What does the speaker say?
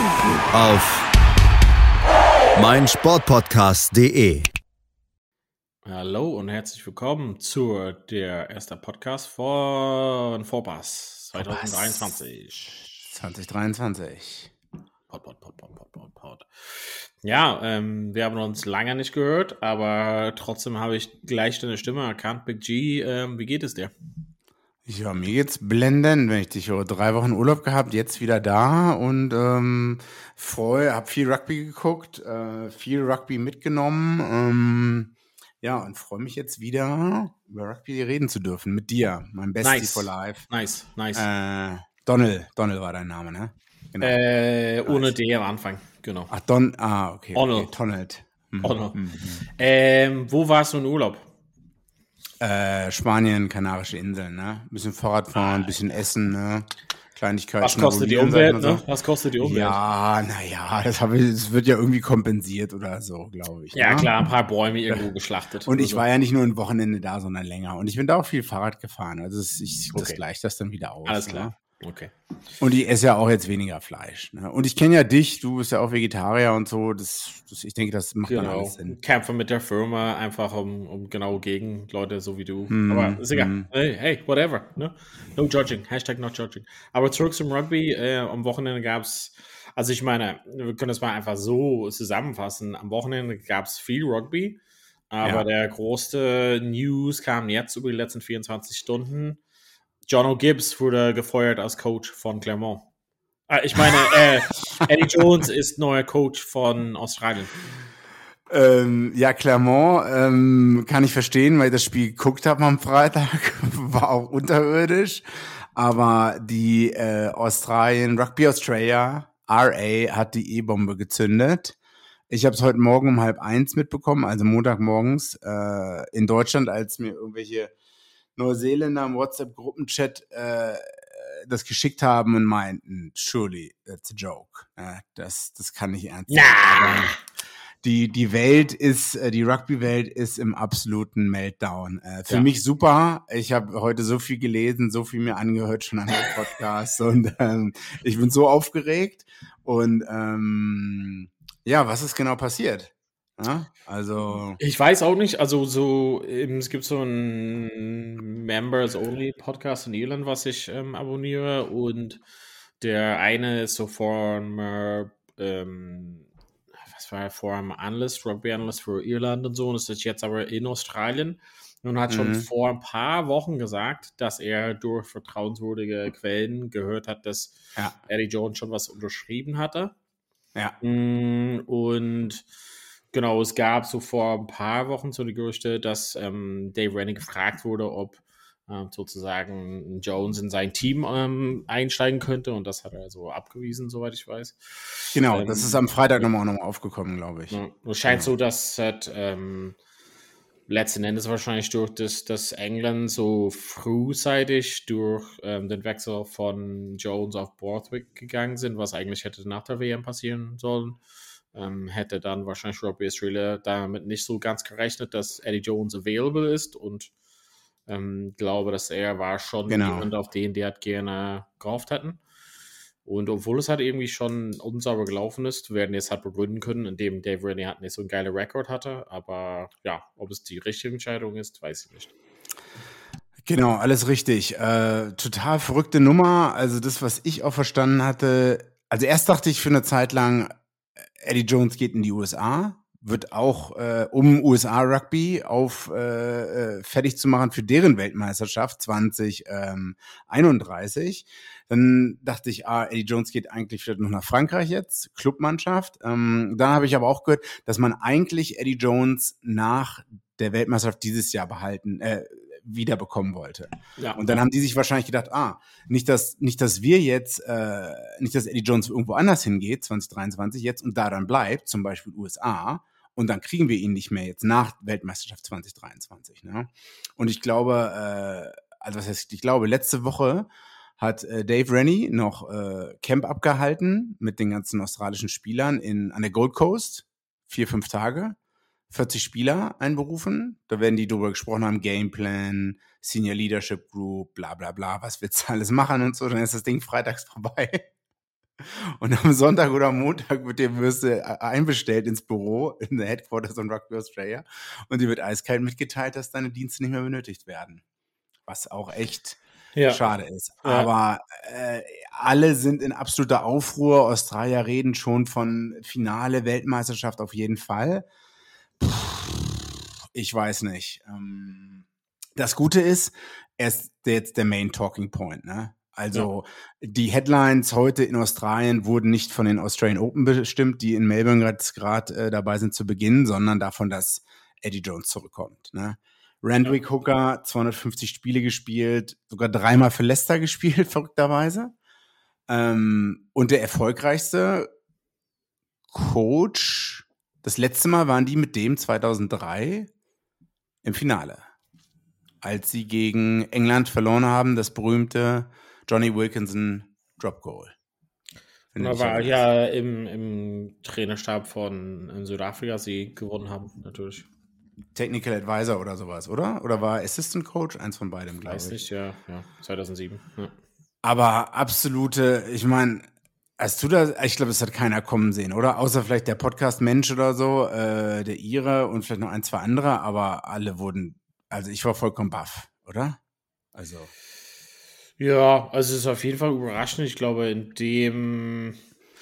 auf meinsportpodcast.de. Hallo und herzlich willkommen zu der ersten Podcast von Vorpass 2023. 2023. Pod, pod, pod, pod, pod, pod, pod. Ja, ähm, wir haben uns lange nicht gehört, aber trotzdem habe ich gleich deine Stimme erkannt. Big G, ähm, wie geht es dir? Ja, mir geht's blendend, wenn ich dich höre. Drei Wochen Urlaub gehabt, jetzt wieder da und ähm, freue, hab viel Rugby geguckt, äh, viel Rugby mitgenommen. Ähm, ja, und freue mich jetzt wieder über Rugby reden zu dürfen mit dir, mein Bestie Nice. for Life. Nice, nice. Äh, Donald, Donald war dein Name, ne? Genau. Äh, ohne D am Anfang, genau. Ach, Don, ah, okay. Donald. okay. Donald. Mhm. Mhm. Ähm, wo warst du in Urlaub? Äh, Spanien, Kanarische Inseln, ne? Ein bisschen Fahrrad fahren, ein bisschen essen, ne? Kleinigkeiten. Was kostet die Umwelt, ne? Was kostet die Umwelt? Ja, naja, das, ich- das wird ja irgendwie kompensiert oder so, glaube ich. Ja, ne? klar, ein paar Bäume irgendwo geschlachtet. Und ich so. war ja nicht nur ein Wochenende da, sondern länger. Und ich bin da auch viel Fahrrad gefahren. Also ich, das Okay. gleicht das dann wieder aus. Alles Ne? Okay. Und ich esse ja auch jetzt weniger Fleisch. Ne? Und ich kenne ja dich, du bist ja auch Vegetarier und so. Das, das, ich denke, das macht dann Genau. alles Sinn. Kämpfe mit der Firma einfach um, um genau gegen Leute so wie du. Hm, Aber ist egal. hm. Hey, hey, whatever. Ne? No judging. Hashtag not judging. Aber zurück zum Rugby. Äh, am Wochenende gab es, also ich meine, wir können es mal einfach so zusammenfassen. Am Wochenende gab es viel Rugby. Aber Ja. der größte News kam jetzt über die letzten 24 Stunden. John O'Gibbs wurde gefeuert als Coach von Clermont. Äh, ich meine, äh, Eddie Jones ist neuer Coach von Australien. Ähm, ja, Clermont ähm, kann ich verstehen, weil ich das Spiel geguckt habe am Freitag. War auch unterirdisch. Aber die äh, Australien, Rugby Australia, RA, hat die E-Bombe gezündet. Ich habe es heute Morgen um halb eins mitbekommen, also Montagmorgens äh, in Deutschland, als mir irgendwelche Neuseeländer im WhatsApp-Gruppenchat äh, das geschickt haben und meinten, surely, that's a joke. Äh, das, das kann nicht ernst sein. Na! Aber die, die Welt ist, äh, die Rugby-Welt ist im absoluten Meltdown. Äh, für Ja. mich super. Ich habe heute so viel gelesen, so viel mir angehört schon an dem Podcast und ähm, ich bin so aufgeregt. Und ähm, ja, was ist genau passiert? Ja, also, Ich weiß auch nicht, also so, es gibt so einen Members-Only-Podcast in Irland, was ich ähm, abonniere und der eine ist so former, ähm, was war er, former Analyst, Rugby-Analyst für Irland und so und ist jetzt aber in Australien und hat schon Mhm. vor ein paar Wochen gesagt, dass er durch vertrauenswürdige Quellen gehört hat, dass ja, Eddie Jones schon was unterschrieben hatte. ja. Mm, Und genau, es gab so vor ein paar Wochen so die Gerüchte, dass ähm, Dave Rennie gefragt wurde, ob ähm, sozusagen Jones in sein Team ähm, einsteigen könnte und das hat er so abgewiesen, soweit ich weiß. Genau, Ähm, das ist am Freitag nochmal nochmal aufgekommen, glaube ich. Ja, es scheint Genau. so, dass halt, ähm, letzten Endes wahrscheinlich durch das, das England so frühzeitig durch ähm, den Wechsel von Jones auf Borthwick gegangen sind, was eigentlich hätte nach der WM passieren sollen. Ähm, hätte dann wahrscheinlich Robbie Australia damit nicht so ganz gerechnet, dass Eddie Jones available ist und ähm, glaube, dass er war schon Genau. jemand, auf den die halt gerne gehofft hätten. Und obwohl es halt irgendwie schon unsauber gelaufen ist, werden jetzt halt begründen können, indem Dave Rennie halt nicht so ein geiler Rekord hatte. Aber ja, ob es die richtige Entscheidung ist, weiß ich nicht. Genau, alles richtig. Äh, total verrückte Nummer. Also das, was ich auch verstanden hatte. Also erst dachte ich für eine Zeit lang, Eddie Jones geht in die USA, wird auch äh, um USA Rugby auf äh, äh, fertig zu machen für deren Weltmeisterschaft 2031. Dann dachte ich, ah, Eddie Jones geht eigentlich vielleicht noch nach Frankreich jetzt, Clubmannschaft. Ähm, dann habe ich aber auch gehört, dass man eigentlich Eddie Jones nach der Weltmeisterschaft dieses Jahr behalten, äh, wiederbekommen wollte. Ja, Und dann haben die sich wahrscheinlich gedacht, ah, nicht, dass, nicht, dass wir jetzt, äh, nicht, dass Eddie Jones irgendwo anders hingeht, 2023 jetzt, und da dann bleibt, zum Beispiel USA, und dann kriegen wir ihn nicht mehr jetzt nach Weltmeisterschaft 2023. Ne? Und ich glaube, äh, also was heißt, ich glaube, letzte Woche hat äh, Dave Rennie noch äh, Camp abgehalten mit den ganzen australischen Spielern in, an der Gold Coast. Vier, fünf Tage. 40 Spieler einberufen. Da werden die darüber gesprochen haben, Gameplan, Senior Leadership Group, bla bla bla, was willst du alles machen und so. Dann ist das Ding freitags vorbei. Und am Sonntag oder Montag wird die Würste einbestellt ins Büro in der Headquarters von Rugby Australia und dir wird eiskalt mitgeteilt, dass deine Dienste nicht mehr benötigt werden. Was auch echt ja. schade ist. Aber äh, alle sind in absoluter Aufruhr. Australier reden schon von Finale Weltmeisterschaft auf jeden Fall. Ich weiß nicht. Ähm, das Gute ist, er ist jetzt der Main Talking Point, ne? Also ja. die Headlines heute in Australien wurden nicht von den Australian Open bestimmt, die in Melbourne gerade äh, dabei sind zu beginnen, sondern davon, dass Eddie Jones zurückkommt. Ne? Randwick Hooker, 250 Spiele gespielt, sogar dreimal für Leicester gespielt, verrückterweise. Ähm, und der erfolgreichste Coach, das letzte Mal waren die mit dem 2003 im Finale. Als sie gegen England verloren haben, das berühmte Johnny Wilkinson Drop Goal. Er war ja im, im Trainerstab von Südafrika, sie gewonnen haben, natürlich. Technical Advisor oder sowas, oder? Oder war Assistant Coach? Eins von beidem, glaube ich. Weiß nicht, ja, ja 2007. Ja. Aber absolute, ich meine, Hast du da, ich glaube, es hat keiner kommen sehen, oder? Außer vielleicht der Podcast-Mensch oder so, äh, der Ire und vielleicht noch ein, zwei andere, aber alle wurden, also ich war vollkommen baff, oder? Also. Ja, also es ist auf jeden Fall überraschend. Ich glaube, in dem,